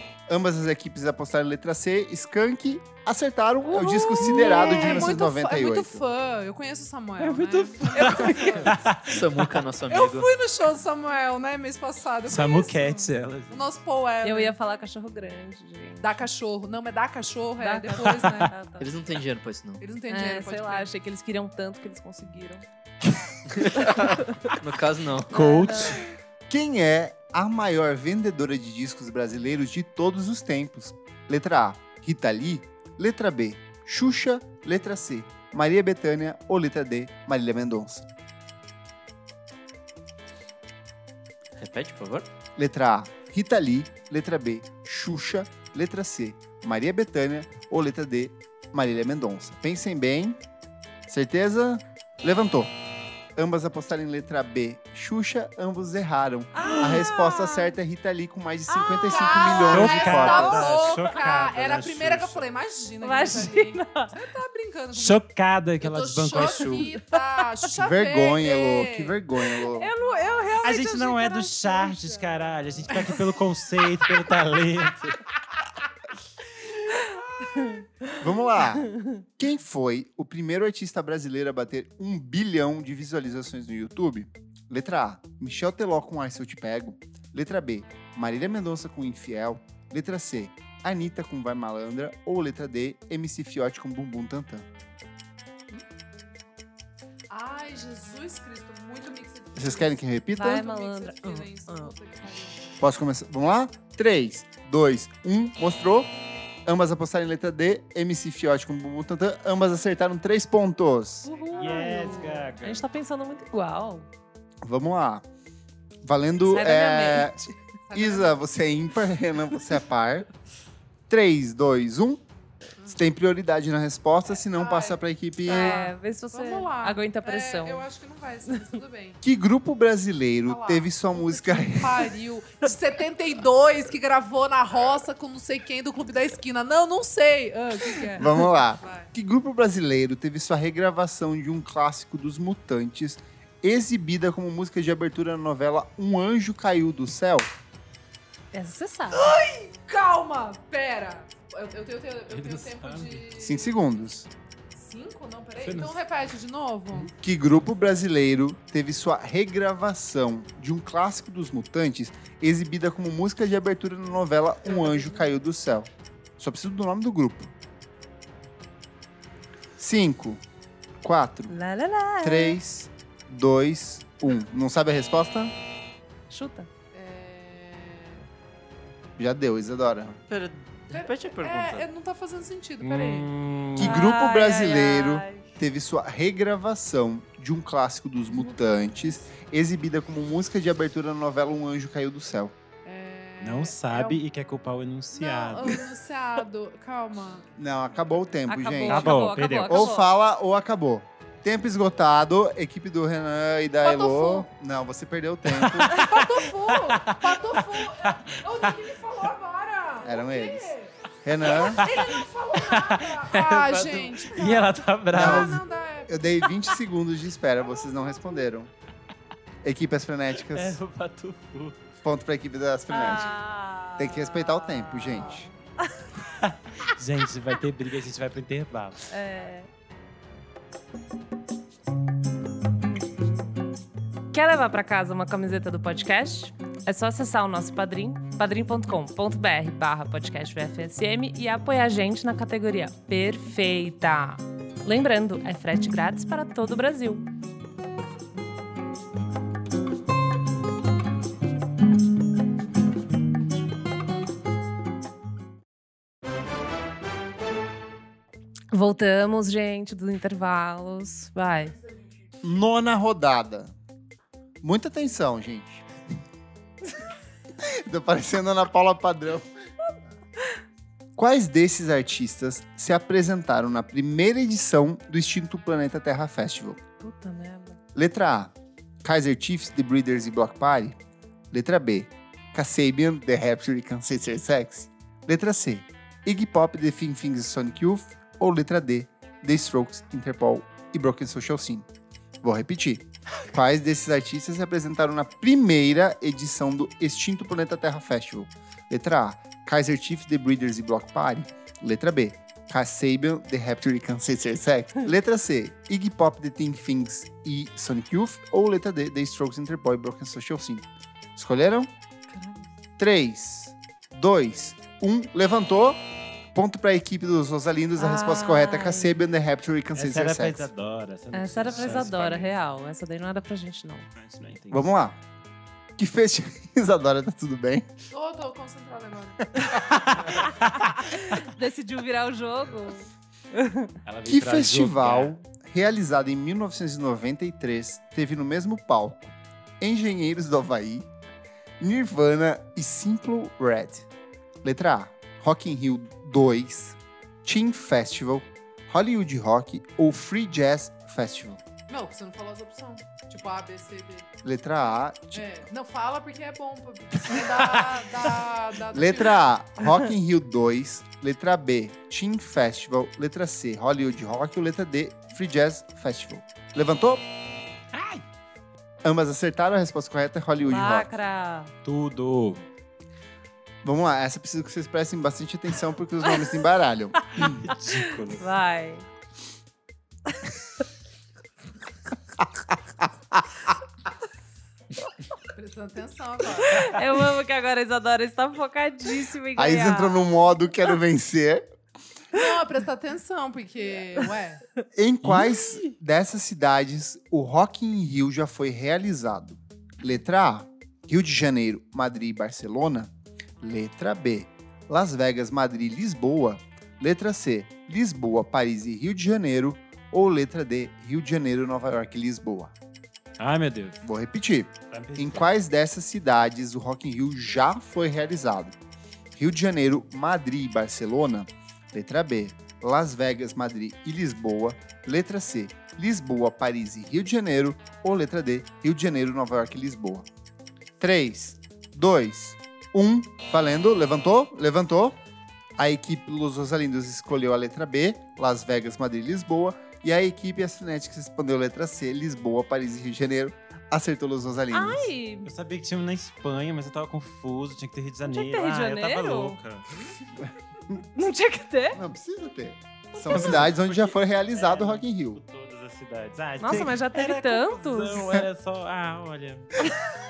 Ambas as equipes apostaram em letra C. Skank acertaram. É o disco Siderado de É muito fã- 1998. É muito fã, eu conheço o Samuel. É muito né? fã. Eu conheço. Samuca, nosso amigo. Eu fui no show do Samuel, né? Mês passado. eu conheço. Samuquete, ela. O nosso Paul Weller. Eu ia falar cachorro grande, gente. Dar cachorro. Não, mas dar cachorro é Dá- depois, né? Ah, tá. Eles não têm dinheiro pra isso, não. Eles não têm dinheiro, É, pode sei lá, crer. achei que eles queriam tanto que eles conseguiram. No caso, não. Coach. Quem é a maior vendedora de discos brasileiros de todos os tempos? Letra A, Rita Lee. Letra B, Xuxa. Letra C, Maria Bethânia. Ou letra D, Marília Mendonça. Repete, por favor. Letra A, Rita Lee. Letra B, Xuxa. Letra C, Maria Bethânia. Ou letra D, Marília Mendonça. Pensem bem. Certeza? Levantou. Ambas apostaram em letra B, Xuxa. Ambos erraram. A resposta certa é Rita Lee com mais de 55 Cala milhões de essa votos. boca! Chocada, Era a né, primeira que eu Xuxa? falei, imagina. que eu Imagina. falei. Tá brincando comigo. Chocada que Eu ela tô desbancou a Xuxa. choquita. Xuxa Que vergonha, Verde. Lô. Que vergonha, Lô. Eu, não- eu realmente A gente não achei é que era dos charts, Xuxa. caralho. A gente tá aqui pelo conceito, pelo talento. Vamos lá. Quem foi o primeiro artista brasileiro a bater um bilhão de visualizações no YouTube? Letra A. Michel Teló com Ai Se Eu Te Pego. Letra B. Marília Mendonça com Infiel. Letra C. Anitta com Vai Malandra. Ou letra D. MC Fiote com Bumbum Tantan. Ai, Jesus Cristo, muito mixed feelings. Vocês querem que eu repita? Vai, Muito É né? malandra. mixed feelings, Ah, ah. puta que pariu. Posso começar? Vamos lá? 3, 2, 1. Mostrou. Ambas apostaram em letra D. MC Fiote com Bumbum Tantan. Ambas acertaram três pontos. Uhul. é- Yes, Gaga. A gente tá pensando muito igual. Vamos lá. Valendo. Sai da minha é, Sabe, né? Isa, você é ímpar, Renan, você é par. 3, 2, 1. Você tem prioridade na resposta, se não Ai. passa pra equipe. É, vê se você Vamos lá. aguenta a pressão. É, eu acho que não vai, mas tudo bem. Que grupo brasileiro Ah lá. teve sua música. Pariu. De 72, que gravou na roça com não sei quem do Clube da Esquina. Não, não sei. Ah, o que, que é? Vamos lá. Vai. Que grupo brasileiro teve sua regravação de um clássico dos Mutantes exibida como música de abertura na novela Um Anjo Caiu do Céu? Essa você sabe. Calma, pera. Eu, eu tenho, eu tenho- eu Ele tenho não tempo sabe. de... 5 segundos. Cinco? Não, peraí. Você não Então repete de novo. Que grupo brasileiro teve sua regravação de um clássico dos Mutantes exibida como música de abertura na novela Um Anjo Caiu do Céu? Só preciso do nome do grupo. 5, 4, Lá, lá, lá. 3, 2, 1. Não sabe a resposta? Chuta. É, Já deu, Isadora. Pera, repete a pergunta. É, é, não tá fazendo sentido, peraí. Hum, Que grupo Ai, ai, brasileiro ai. teve sua regravação de um clássico dos Mutantes exibida como música de abertura na novela Um Anjo Caiu do Céu? É, Não sabe e quer culpar o Não, enunciado. o enunciado. Calma. Não, acabou o tempo, Acabou, gente. Acabou, acabou, perdeu. acabou, Ou fala ou acabou. Tempo esgotado, equipe do Renan e da Elo. Patofu. Não, você perdeu o tempo. É, Patofu! Patofu! O Nick me falou agora! Eram O quê? eles. Renan, Ele não falou nada! Ah, gente! E ela tá Ah, brava. não dá. é- eu dei 20 segundos de espera, vocês não responderam. Equipe As É Frenéticas, o Patufu. ponto pra equipe das Frenéticas. Ah. Tem que respeitar o tempo, gente. Gente, vai ter briga, a gente vai pro intervalo. É. Quer levar pra casa uma camiseta do podcast? É só acessar o nosso padrim, padrim.com.br barra podcast VFSM e apoiar a gente na categoria Perfeita. Lembrando, é frete grátis para todo o Brasil. Voltamos, gente, dos intervalos. Vai. Nona rodada. Muita atenção, gente. Tô parecendo a Ana Paula Padrão. Quais desses artistas se apresentaram na primeira edição do extinto Planeta Terra Festival? Puta merda. Letra A. Kaiser Chiefs, The Breeders e Block Party. Letra B. Kasabian, The Rapture e Cancer Sex. Letra C. Iggy Pop, The Thing Things e Sonic Youth. Ou letra D. The Strokes, Interpol e Broken Social Scene. Vou repetir. Quais desses artistas se apresentaram na primeira edição do extinto Planeta Terra Festival? Letra A. Kaiser Chiefs, The Breeders e Block Party. Letra B. Kasabian, The Rapture e Cancer Sex. Letra C, Iggy Pop, The Thing Things e Sonic Youth. Ou letra D, The Strokes, Interpol e Broken Social Scene. Escolheram? 3, 2, 1. Levantou. Ponto pra equipe dos Rosalindos. A resposta Ai. correta é Kasabian, The Rapture e Essa era Cancer pra Sex. Isadora. Essa, não É, Essa era pra tem chance Isadora, mim. real. Essa daí não era pra gente, não. Mas não entendi. Vamos lá. Que festival... Isadora, tá tudo bem? Ô, tô concentrada agora. Decidiu virar o jogo? Ela veio Que pra festival, realizado em 1993, teve no mesmo palco Engenheiros do Havaí, Nirvana e Simple Red? Letra A, Rock in Rio 2, Teen Festival, Hollywood Rock ou Free Jazz Festival? Não, você não falou as opções. Tipo A, B, C, D. Letra A, ti- É, não, fala porque é bom. pra- Porque é da, da, da- do final. Letra A, Rock in Rio 2, letra B, Teen Festival, letra C, Hollywood Rock ou letra D, Free Jazz Festival? Levantou? Ambas acertaram, a resposta correta é Hollywood Rock. Lacra. jogar. Tudo. Vamos lá, essa precisa que vocês prestem bastante atenção porque os nomes se embaralham. Ridículo. Vai. Prestando atenção agora. Eu amo que agora a Isadora está focadíssima em ganhar. Aí eles entram no modo quero vencer. Não, presta atenção, porque, ué, Em quais dessas cidades o Rock in Rio já foi realizado? Letra A, Rio de Janeiro, Madrid e Barcelona. Letra B, Las Vegas, Madrid e Lisboa. Letra C, Lisboa, Paris e Rio de Janeiro. Ou letra D, Rio de Janeiro, Nova York e Lisboa. Ai, meu Deus. Vou repetir. Tá me Em quais dessas cidades o Rock in Rio já foi realizado? Rio de Janeiro, Madrid e Barcelona? Letra B, Las Vegas, Madrid e Lisboa. Letra C, Lisboa, Paris e Rio de Janeiro. Ou letra D, Rio de Janeiro, Nova York e Lisboa. 3, 2, 1. Valendo. Levantou, levantou. A equipe Los Rosalindos escolheu a letra B, Las Vegas, Madrid e Lisboa. E a equipe Astronautics respondeu letra C, Lisboa, Paris e Rio de Janeiro. Acertou Los Rosalindos. Ai, Eu sabia que tinha um na Espanha, mas eu tava confuso, tinha que ter Rio de Tinha que Janeiro. ter Rio de Ah, eu tava Janeiro? louca. não tinha que ter? Não precisa ter. São cidades onde já foi realizado o Rock in Rio. Tipo, Todas as cidades. Ah, Nossa, tem- mas já teve era tantos. confusão, Era só, ah, olha.